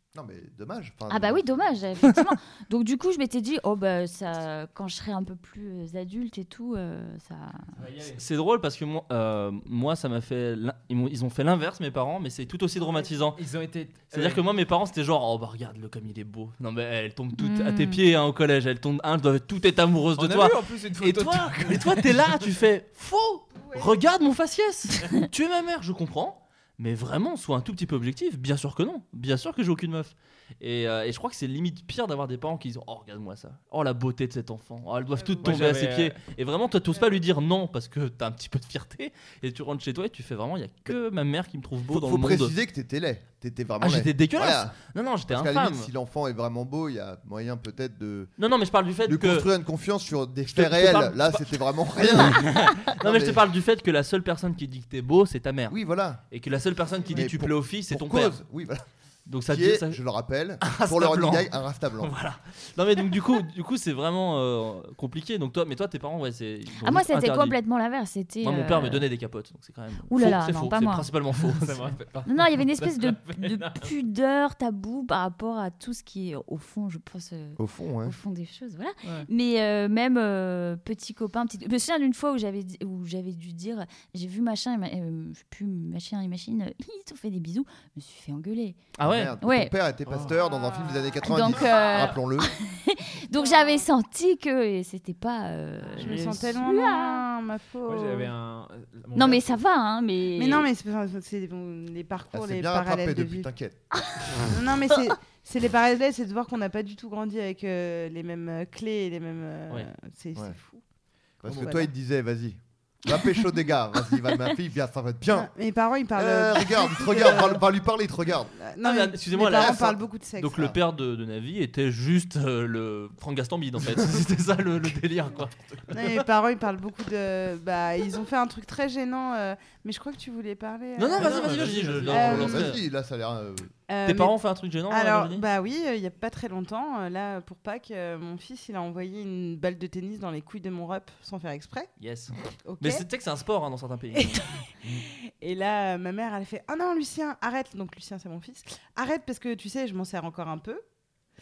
Ah Non mais dommage. enfin, euh, Ah bah oui, dommage, effectivement. Donc du coup, je m'étais dit, oh bah ça, quand je serai un peu plus euh, adulte et tout, euh, ça... C'est drôle parce que moi, euh, moi ça m'a fait. l'in- Ils m'ont- ils ont fait l'inverse, mes parents, mais c'est tout aussi traumatisant. Ils ont été. C'est-à-dire que euh, moi, mes parents, c'était genre, oh bah regarde-le comme il est beau. Non mais elle tombe toute à Mm. tes pieds hein, au collège, elle tombe, hein, doivent tout être amoureuse de on a toi. vu Ah, en plus une photo Et de toi, et toi, t'es là, tu fais faux. Regarde mon faciès. tu es ma mère, je comprends. Mais vraiment, sois un tout petit peu objectif. Bien sûr que non. Bien sûr que j'ai aucune meuf. Et, euh, et je crois que c'est limite pire d'avoir des parents qui disent Oh, regarde-moi ça. Oh, la beauté de cet enfant. Oh, elles doivent toutes Moi, tomber à ses j'avais, pieds. euh, Et vraiment, toi, t'oses pas lui dire non parce que t'as un petit peu de fierté. Et tu rentres chez toi et tu fais vraiment Il y a que ma mère qui me trouve beau Faut, dans faut le monde. préciser que t'étais laid. T'étais vraiment Ah, laid. j'étais dégueulasse. Voilà. Non, non, j'étais Parce qu'à la infâme. limite, si l'enfant est vraiment beau, il y a moyen peut-être de, Non, non, mais je parle du fait de que. construire une confiance sur des te- faits je te réels. parle- Là, c'était vraiment rien. Non, mais je te parle du fait que la seule personne qui dit que t'es beau, c'est ta mère. Oui, voilà. Et que la seule personne qui dit Mais tu pour- plais aux filles, c'est Pour ton père. cause. Oui, voilà. Donc ça, qui dit- est, ça- je le rappelle, rasta pour le running blanc. gag, un rasta blanc. Voilà. Non mais donc du coup, du coup c'est vraiment euh, compliqué. Donc toi, mais toi tes parents ouais c'est. ils ont Ah, moi, juste c'était interdit. complètement l'inverse. C'était. Moi mon père me euh, donnait des capotes, donc c'est quand même. Ouh là faux, là, c'est non, faux, pas c'est moi. principalement faux. C'est- Non, non, il y avait une espèce de, me de pudeur, tabou par rapport à tout ce qui est, au fond, je pense, euh, Au fond, ouais. au fond des choses. Voilà. Ouais. Mais euh, même euh, petit copain, petite... je me souviens d'une fois où j'avais dit- où j'avais dû dire j'ai vu machin, et ma- euh, je sais plus machin et machine, ils t'ont fait des bisous. Je me suis fait engueuler. Ah ouais. Merde, Ouais. Ton père était pasteur dans un film des années 90. Donc, euh, Rappelons-le. donc j'avais senti que c'était pas. euh, Ah. Je me le sens celui-là. tellement loin, ma peau. Moi, j'avais un. euh, mon Non père- mais ça va, hein, mais. Mais non, mais c'est enfin, c'est bon, les Elle parcours, s'est les bien rattrapée parallèles de depuis, vie. t'inquiète. Non, non, mais c'est- c'est les parallèles, c'est de voir qu'on n'a pas du tout grandi avec euh, les mêmes euh, clés, et les mêmes. euh, Ouais. C'est c'est Ouais. fou. bah Parce que Voilà. toi, il te disait, vas-y, va pécho des gars, vas-y, va ma fille, viens, ça va être bien. Mes parents, ils parlent. Euh, regarde, te regarde, va, va lui parler, il te regarde. Euh, Non, Ah, mais mais excusez-moi, mes la parents S, hein. parlent beaucoup de sexe. Donc le père de, de Navi était juste euh, le Franck Gastambide en fait. C'était ça le, le délire quoi. Non, mes parents, ils parlent beaucoup de. Bah, ils ont fait un truc très gênant, euh, mais je crois que tu voulais parler. euh, Non non vas-y non, vas-y vas-y, vas-y. je- vas-y. non, Euh, on Alors, lance le- Vas-y, là, ça a l'air. euh, euh, Tes mais- parents ont fait un truc gênant Alors, Virginie bah oui, euh, il y a pas très longtemps, euh, là, pour Pâques, euh, mon fils, il a envoyé une balle de tennis dans les couilles de mon rep sans faire exprès. Yes. Ok. Mais c'est tu sais que c'est un sport hein, dans certains pays. Et là, euh, ma mère, elle a fait Ah non, Lucien, arrête. Donc, Lucien, c'est mon fils. Arrête parce que tu sais, je m'en sers encore un peu.